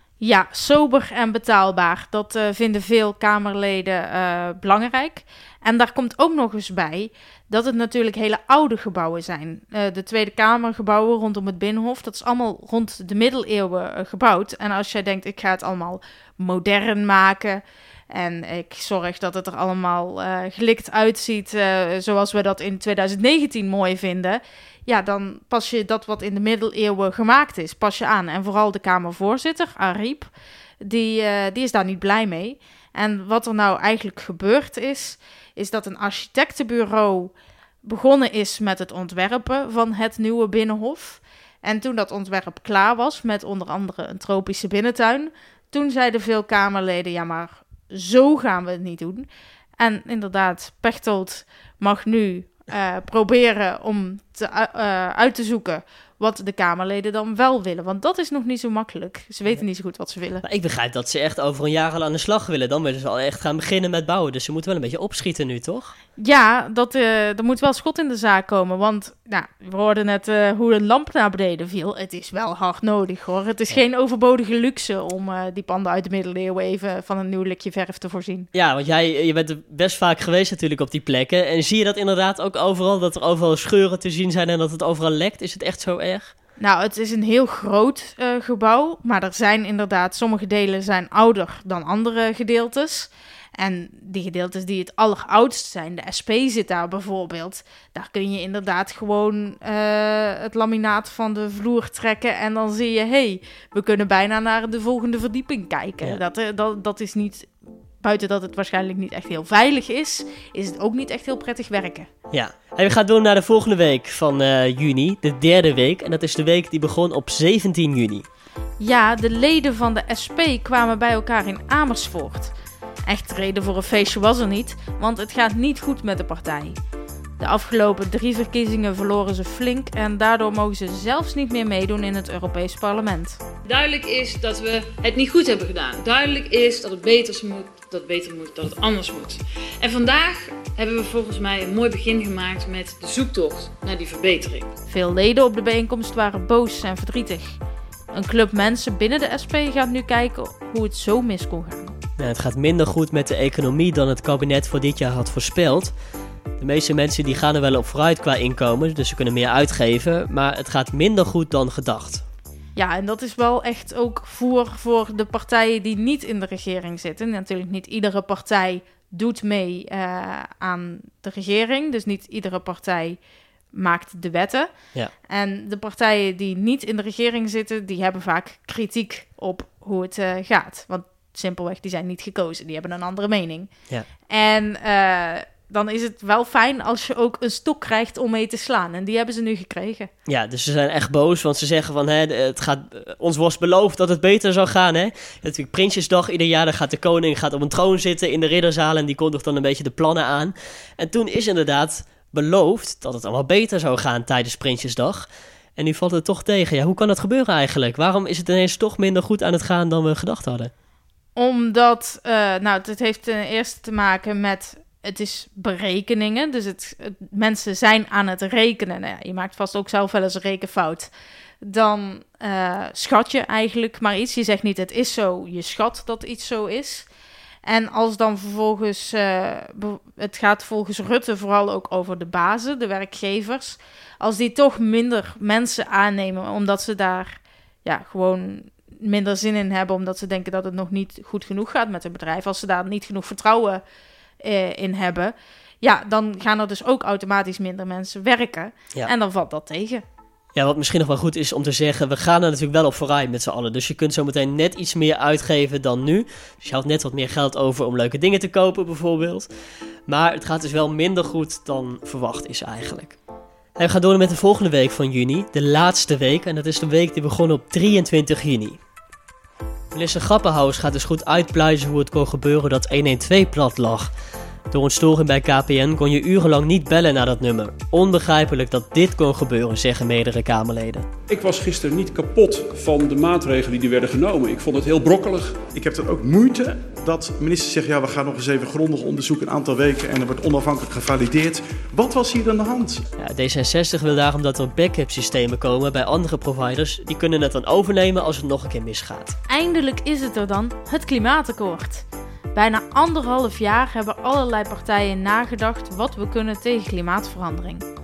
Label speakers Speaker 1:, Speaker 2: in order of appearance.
Speaker 1: Ja, sober en betaalbaar. Dat uh, vinden veel Kamerleden uh, belangrijk. En daar komt ook nog eens bij dat het natuurlijk hele oude gebouwen zijn. Uh, de Tweede Kamergebouwen rondom het Binnenhof, dat is allemaal rond de middeleeuwen gebouwd. En als jij denkt, ik ga het allemaal modern maken en ik zorg dat het er allemaal uh, gelikt uitziet uh, zoals we dat in 2019 mooi vinden. Ja, dan pas je dat wat in de middeleeuwen gemaakt is, pas je aan. En vooral de Kamervoorzitter, Ariep, die, uh, die is daar niet blij mee. En wat er nou eigenlijk gebeurd is, is dat een architectenbureau begonnen is met het ontwerpen van het nieuwe binnenhof. En toen dat ontwerp klaar was, met onder andere een tropische binnentuin, toen zeiden veel Kamerleden: ja, maar zo gaan we het niet doen. En inderdaad, Pechtold mag nu uh, proberen om te, uh, uit te zoeken wat de Kamerleden dan wel willen. Want dat is nog niet zo makkelijk. Ze weten niet zo goed wat ze willen.
Speaker 2: Maar ik begrijp dat ze echt over een jaar al aan de slag willen. Dan willen ze al echt gaan beginnen met bouwen. Dus ze moeten wel een beetje opschieten nu, toch?
Speaker 1: Ja, dat, uh, er moet wel schot in de zaak komen. Want nou, we hoorden net uh, hoe de lamp naar beneden viel. Het is wel hard nodig hoor. Het is ja. geen overbodige luxe om uh, die panden uit de middeleeuwen even van een nieuw likje verf te voorzien.
Speaker 2: Ja, want jij je bent best vaak geweest natuurlijk op die plekken. En zie je dat inderdaad ook overal? Dat er overal scheuren te zien zijn en dat het overal lekt? Is het echt zo erg?
Speaker 1: Nou, het is een heel groot uh, gebouw, maar er zijn inderdaad sommige delen zijn ouder dan andere gedeeltes. En die gedeeltes die het alleroudst zijn, de SP zit daar bijvoorbeeld, daar kun je inderdaad gewoon uh, het laminaat van de vloer trekken en dan zie je, hé, hey, we kunnen bijna naar de volgende verdieping kijken. Ja. Dat, uh, dat, dat is niet buiten dat het waarschijnlijk niet echt heel veilig is, is het ook niet echt heel prettig werken.
Speaker 2: Ja, en we gaan door naar de volgende week van uh, juni, de derde week. En dat is de week die begon op 17 juni.
Speaker 1: Ja, de leden van de SP kwamen bij elkaar in Amersfoort. Echt reden voor een feestje was er niet, want het gaat niet goed met de partij. De afgelopen drie verkiezingen verloren ze flink en daardoor mogen ze zelfs niet meer meedoen in het Europees Parlement.
Speaker 3: Duidelijk is dat we het niet goed hebben gedaan. Duidelijk is dat het beter moet, dat het beter moet, dat het anders moet. En vandaag hebben we volgens mij een mooi begin gemaakt met de zoektocht naar die verbetering.
Speaker 1: Veel leden op de bijeenkomst waren boos en verdrietig. Een club mensen binnen de SP gaat nu kijken hoe het zo mis kon gaan.
Speaker 2: Nou, het gaat minder goed met de economie dan het kabinet voor dit jaar had voorspeld. De meeste mensen die gaan er wel op vooruit qua inkomen, dus ze kunnen meer uitgeven, maar het gaat minder goed dan gedacht.
Speaker 1: Ja, en dat is wel echt ook voer voor de partijen die niet in de regering zitten. Natuurlijk niet iedere partij doet mee uh, aan de regering, dus niet iedere partij maakt de wetten.
Speaker 2: Ja.
Speaker 1: En de partijen die niet in de regering zitten, die hebben vaak kritiek op hoe het uh, gaat. Want simpelweg, die zijn niet gekozen, die hebben een andere mening.
Speaker 2: Ja.
Speaker 1: En uh, dan is het wel fijn als je ook een stok krijgt om mee te slaan. En die hebben ze nu gekregen.
Speaker 2: Ja, dus ze zijn echt boos, want ze zeggen van... Hè, het gaat, ons was beloofd dat het beter zou gaan. Hè? Natuurlijk Prinsjesdag ieder jaar, dan gaat de koning gaat op een troon zitten in de ridderzaal... en die kondigt dan een beetje de plannen aan. En toen is inderdaad beloofd dat het allemaal beter zou gaan tijdens Prinsjesdag... En nu valt het toch tegen. Ja, hoe kan dat gebeuren eigenlijk? Waarom is het ineens toch minder goed aan het gaan dan we gedacht hadden?
Speaker 1: Omdat, uh, nou, het heeft ten eerste te maken met het is berekeningen. Dus het, mensen zijn aan het rekenen. Nou ja, je maakt vast ook zelf wel eens een rekenfout. Dan uh, schat je eigenlijk maar iets. Je zegt niet het is zo, je schat dat iets zo is. En als dan vervolgens, uh, het gaat volgens Rutte vooral ook over de bazen, de werkgevers. Als die toch minder mensen aannemen, omdat ze daar ja, gewoon minder zin in hebben, omdat ze denken dat het nog niet goed genoeg gaat met het bedrijf. Als ze daar niet genoeg vertrouwen uh, in hebben, ja, dan gaan er dus ook automatisch minder mensen werken.
Speaker 2: Ja.
Speaker 1: En dan valt dat tegen.
Speaker 2: Ja, wat misschien nog wel goed is om te zeggen, we gaan er natuurlijk wel op vooruit met z'n allen. Dus je kunt zo meteen net iets meer uitgeven dan nu. Dus je houdt net wat meer geld over om leuke dingen te kopen bijvoorbeeld. Maar het gaat dus wel minder goed dan verwacht is eigenlijk. En we gaan door met de volgende week van juni, de laatste week. En dat is de week die begon op 23 juni. Minister Grappenhaus gaat dus goed uitpluizen hoe het kon gebeuren dat 112 plat lag. Door een storing bij KPN kon je urenlang niet bellen naar dat nummer. Onbegrijpelijk dat dit kon gebeuren, zeggen meerdere Kamerleden.
Speaker 4: Ik was gisteren niet kapot van de maatregelen die werden genomen. Ik vond het heel brokkelig.
Speaker 5: Ik heb dan ook moeite dat ministers zeggen: ja, we gaan nog eens even grondig onderzoeken, een aantal weken en er wordt onafhankelijk gevalideerd. Wat was hier aan de hand?
Speaker 2: Ja, D66 wil daarom dat er backup systemen komen bij andere providers. Die kunnen het dan overnemen als het nog een keer misgaat.
Speaker 1: Eindelijk is het er dan, het klimaatakkoord. Bijna anderhalf jaar hebben allerlei partijen nagedacht wat we kunnen tegen klimaatverandering.